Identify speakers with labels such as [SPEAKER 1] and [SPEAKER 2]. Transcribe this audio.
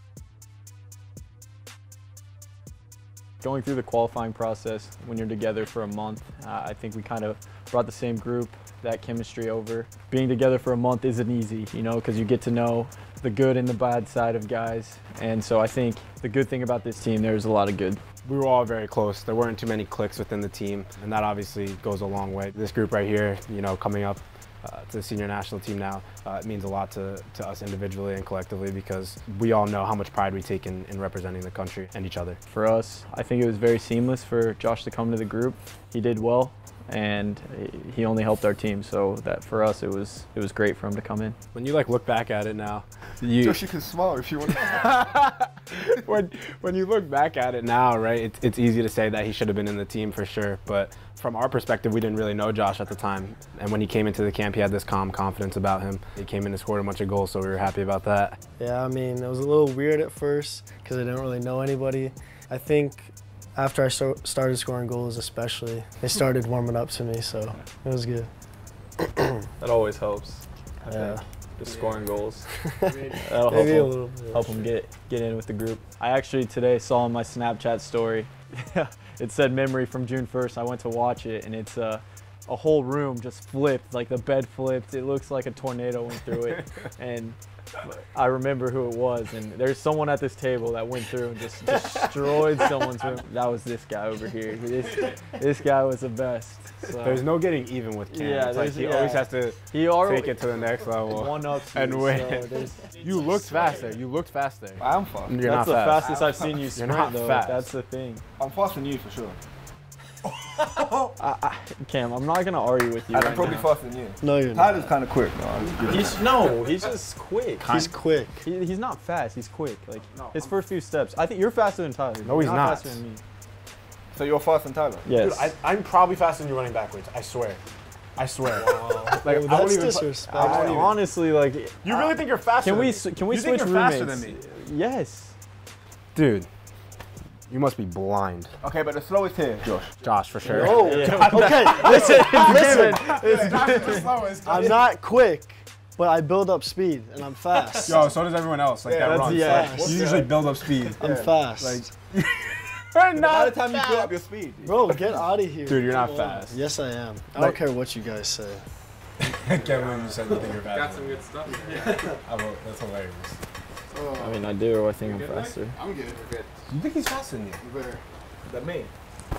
[SPEAKER 1] Going through the qualifying process when you're together for a month, uh, I think we kind of brought the same group, that chemistry over. Being together for a month isn't easy, you know, because you get to know the good and the bad side of guys. And so I think the good thing about this team, there's a lot of good.
[SPEAKER 2] We were all very close. There weren't too many clicks within the team, and that obviously goes a long way. This group right here, you know, coming up uh, to the senior national team now, uh, it means a lot to, to us individually and collectively because we all know how much pride we take in, in representing the country and each other.
[SPEAKER 1] For us, I think it was very seamless for Josh to come to the group. He did well and he only helped our team. So that for us, it was it was great for him to come in.
[SPEAKER 2] When you like look back at it now,
[SPEAKER 3] you Josh, you can smile if you want.
[SPEAKER 2] when when you look back at it now, right? It's it's easy to say that he should have been in the team for sure, but from our perspective, we didn't really know Josh at the time. And when he came into the camp, he had this calm confidence about him. He came in and scored a bunch of goals, so we were happy about that.
[SPEAKER 4] Yeah, I mean, it was a little weird at first because I didn't really know anybody. I think after I started scoring goals, especially, they started warming up to me, so it was good.
[SPEAKER 1] that always helps.
[SPEAKER 4] I yeah. Think.
[SPEAKER 1] Just scoring goals. That'll help him, help him get get in with the group. I actually today saw on my Snapchat story, it said memory from June 1st. I went to watch it, and it's uh, a whole room just flipped, like the bed flipped. It looks like a tornado went through it, and I remember who it was, and there's someone at this table that went through and just destroyed someone's room. That was this guy over here. This, this guy was the best. So.
[SPEAKER 2] There's no getting even with Cam. Yeah, like he yeah. always has to he already, take it to the next level.
[SPEAKER 1] One up
[SPEAKER 2] and win. So you looked faster. You looked faster.
[SPEAKER 3] I'm fast.
[SPEAKER 2] You're
[SPEAKER 1] That's
[SPEAKER 2] the
[SPEAKER 1] fast. fastest I've seen you sprint,
[SPEAKER 2] You're not
[SPEAKER 1] though.
[SPEAKER 2] Fast.
[SPEAKER 1] That's the thing.
[SPEAKER 3] I'm faster than you for sure.
[SPEAKER 1] I, I, Cam, I'm not gonna argue with you.
[SPEAKER 3] I'm
[SPEAKER 1] right
[SPEAKER 3] probably
[SPEAKER 1] now.
[SPEAKER 3] faster than you.
[SPEAKER 4] No, you're
[SPEAKER 3] Tyler's kind of quick. No,
[SPEAKER 1] he's no, he's just quick.
[SPEAKER 4] He's quick.
[SPEAKER 1] He, he's not fast. He's quick. Like no, his I'm first few steps. I think you're faster than Tyler.
[SPEAKER 2] No, he's
[SPEAKER 1] not,
[SPEAKER 2] not.
[SPEAKER 1] faster than me.
[SPEAKER 3] So you're faster than Tyler?
[SPEAKER 1] Yes.
[SPEAKER 2] Dude, I, am probably faster than you running backwards. I swear. I swear.
[SPEAKER 4] Wow. like, well, that's disrespectful.
[SPEAKER 1] Honestly, like.
[SPEAKER 2] You really think you're faster?
[SPEAKER 1] Can we? Me? Can we
[SPEAKER 2] you
[SPEAKER 1] switch
[SPEAKER 2] think you're
[SPEAKER 1] roommates?
[SPEAKER 2] faster than me?
[SPEAKER 1] Yes.
[SPEAKER 2] Dude. You must be blind.
[SPEAKER 3] Okay, but the slowest here, Josh.
[SPEAKER 2] Josh, for sure.
[SPEAKER 4] Oh, yeah. okay. listen, listen. I'm not quick, but I build up speed and I'm fast.
[SPEAKER 2] Yo, so does everyone else. Like yeah, that runs. Yeah. You usually build up speed.
[SPEAKER 4] I'm yeah. fast.
[SPEAKER 3] Like. We're not By the time fast. you build up your speed.
[SPEAKER 4] Bro, get out of here.
[SPEAKER 2] Dude, you're not fast.
[SPEAKER 4] Yes, I am. I don't care what you guys say.
[SPEAKER 2] I can't believe you said you think you're fast.
[SPEAKER 5] Got some good stuff.
[SPEAKER 2] Yeah. That's hilarious. Oh.
[SPEAKER 1] I mean, I do. or I think I'm faster.
[SPEAKER 3] I'm good. good.
[SPEAKER 2] You think he's faster than you?
[SPEAKER 3] You better. Than me?